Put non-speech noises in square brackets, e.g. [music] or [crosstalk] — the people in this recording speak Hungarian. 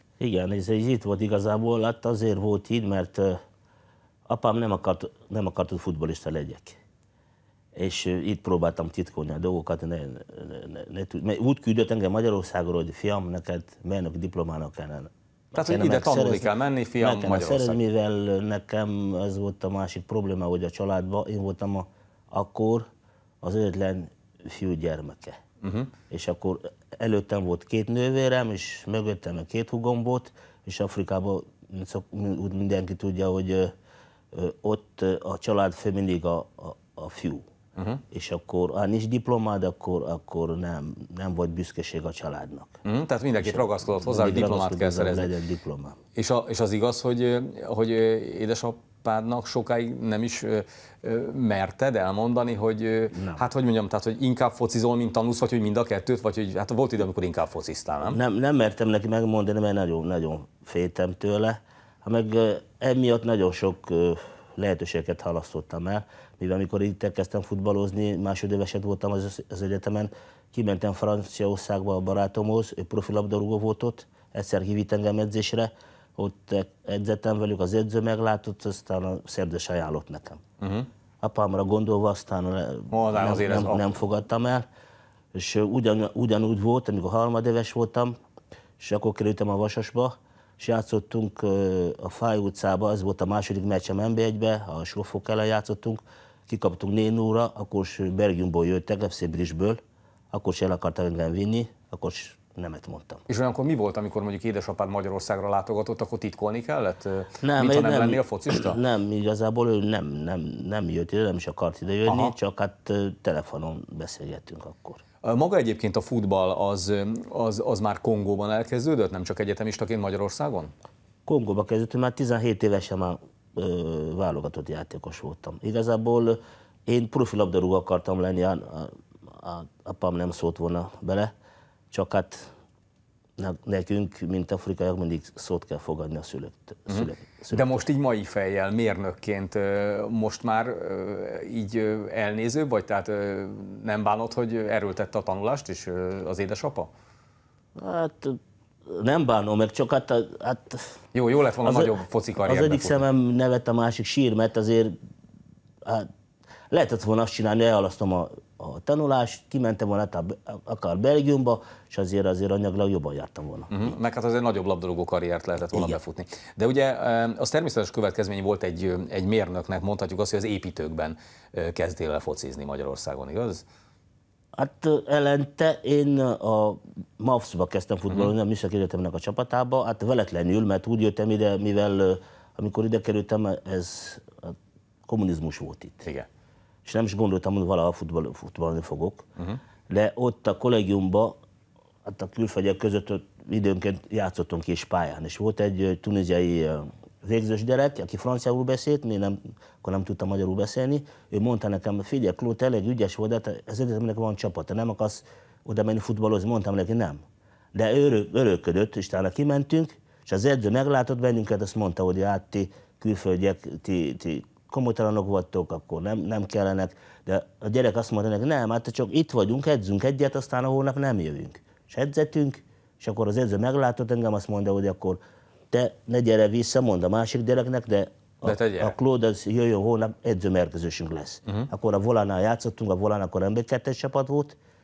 Igen, ez, ez itt volt igazából, hát azért volt így, mert apám nem akart, nem akart, hogy futbolista legyek. És itt próbáltam titkolni a dolgokat, ne, ne, ne, ne, úgy küldött engem Magyarországról, hogy fiam, neked mernök diplomának kellene tehát, hogy ide tanulni kell menni, fiam, Magyarország. Szerezni, mivel nekem ez volt a másik probléma, hogy a családban én voltam a, akkor az egyetlen fiú gyermeke. Uh-huh. És akkor előttem volt két nővérem, és mögöttem két hugom volt, és Afrikában úgy mindenki tudja, hogy ott a család fő mindig a, a, a fiú. Uh-huh. És akkor, ha nincs diplomád, akkor, akkor nem, nem volt büszkeség a családnak. Uh-huh. Tehát mindenki ragaszkodott hozzá, hogy diplomát kell szerezni. Legyen diplomá. És, a, és az igaz, hogy, hogy édesapádnak sokáig nem is merted elmondani, hogy nem. hát hogy mondjam, tehát hogy inkább focizol, mint tanulsz, vagy hogy mind a kettőt, vagy hogy hát volt idő, amikor inkább fociztál, nem? Nem, nem mertem neki megmondani, mert nagyon, nagyon féltem tőle. Ha meg emiatt nagyon sok lehetőséget halasztottam el, mivel amikor itt kezdtem futballozni, másodéveset voltam az, az egyetemen, kimentem Franciaországba a barátomhoz, ő profilabdarúgó volt ott, egyszer hívít engem edzésre, ott edzettem velük, az edző meglátott, aztán a szerzős ajánlott nekem. Uh-huh. Apámra gondolva aztán nem, nem, nem, nem fogadtam el, és ugyan, ugyanúgy volt, amikor harmadéves voltam, és akkor kerültem a Vasasba, és játszottunk a Fáj utcába, ez volt a második meccsem NB1-be, a Slofok ellen játszottunk, kikaptunk 4 0 akkor Belgiumból jöttek, FC Brisből, akkor se el akartak engem vinni, akkor nemet mondtam. És olyankor mi volt, amikor mondjuk édesapád Magyarországra látogatott, akkor titkolni kellett? Nem, Mit, ha nem, nem lennél focista? [clears throat] Nem, igazából ő nem, nem, nem jött ide, nem is akart ide jönni, Aha. csak hát telefonon beszélgettünk akkor. Maga egyébként a futball az, az, az már Kongóban elkezdődött, nem csak egyetemistaként Magyarországon? Kongóban kezdődött, már 17 évesen már ö, válogatott játékos voltam. Igazából én profilabdarúgó akartam lenni, a, a, a, apám nem szólt volna bele, csak hát nekünk, mint afrikaiak, mindig szót kell fogadni a szülők. Mhm. szülők, szülők. De most így mai fejjel, mérnökként most már így elnéző vagy? Tehát nem bánod, hogy erőltette a tanulást is az édesapa? Hát nem bánom meg, csak hát... hát jó, jó lett volna az, nagyobb foci Az egyik szemem nevet, a másik sír, mert azért hát, lehetett volna azt csinálni, elhalasztom a a tanulást, kimentem volna hát akár Belgiumba, és azért azért anyaglag jobban jártam volna. Uh-huh. Meg hát azért nagyobb labdarúgó karriert lehetett volna Igen. befutni. De ugye az természetes következmény volt egy, egy mérnöknek, mondhatjuk azt, hogy az építőkben kezdél el focizni Magyarországon, igaz? Hát elente én a MAFS-ba kezdtem futballozni, uh-huh. a Műszaki Egyetemnek a csapatába, hát veletlenül, mert úgy jöttem ide, mivel amikor ide kerültem, ez a kommunizmus volt itt. Igen és nem is gondoltam, hogy valaha futball, futballni fogok. Uh-huh. De ott a kollégiumban, hát a külfegyek között ott időnként játszottunk kis pályán, és volt egy tunéziai végzős gyerek, aki franciául beszélt, én nem, akkor nem tudtam magyarul beszélni, ő mondta nekem, figyelj, Klót, elég ügyes volt, de ez egyetemnek van csapata, nem akarsz oda menni futballozni, mondtam neki, nem. De ő öröködött, és talán kimentünk, és az edző meglátott bennünket, azt mondta, hogy hát ti külföldiek, ti, ti komolytalanok vagytok, akkor nem, nem kellenek, de a gyerek azt mondta neki, nem, hát csak itt vagyunk, edzünk egyet, aztán a hónap nem jövünk. És edzetünk, és akkor az edző meglátott engem, azt mondta, hogy akkor te ne gyere vissza, mond a másik gyereknek, de a, de a Claude az jöjjön hónap, edzőmerkezősünk lesz. Uh-huh. Akkor a volánál játszottunk, a volán akkor mb 2 csapat volt,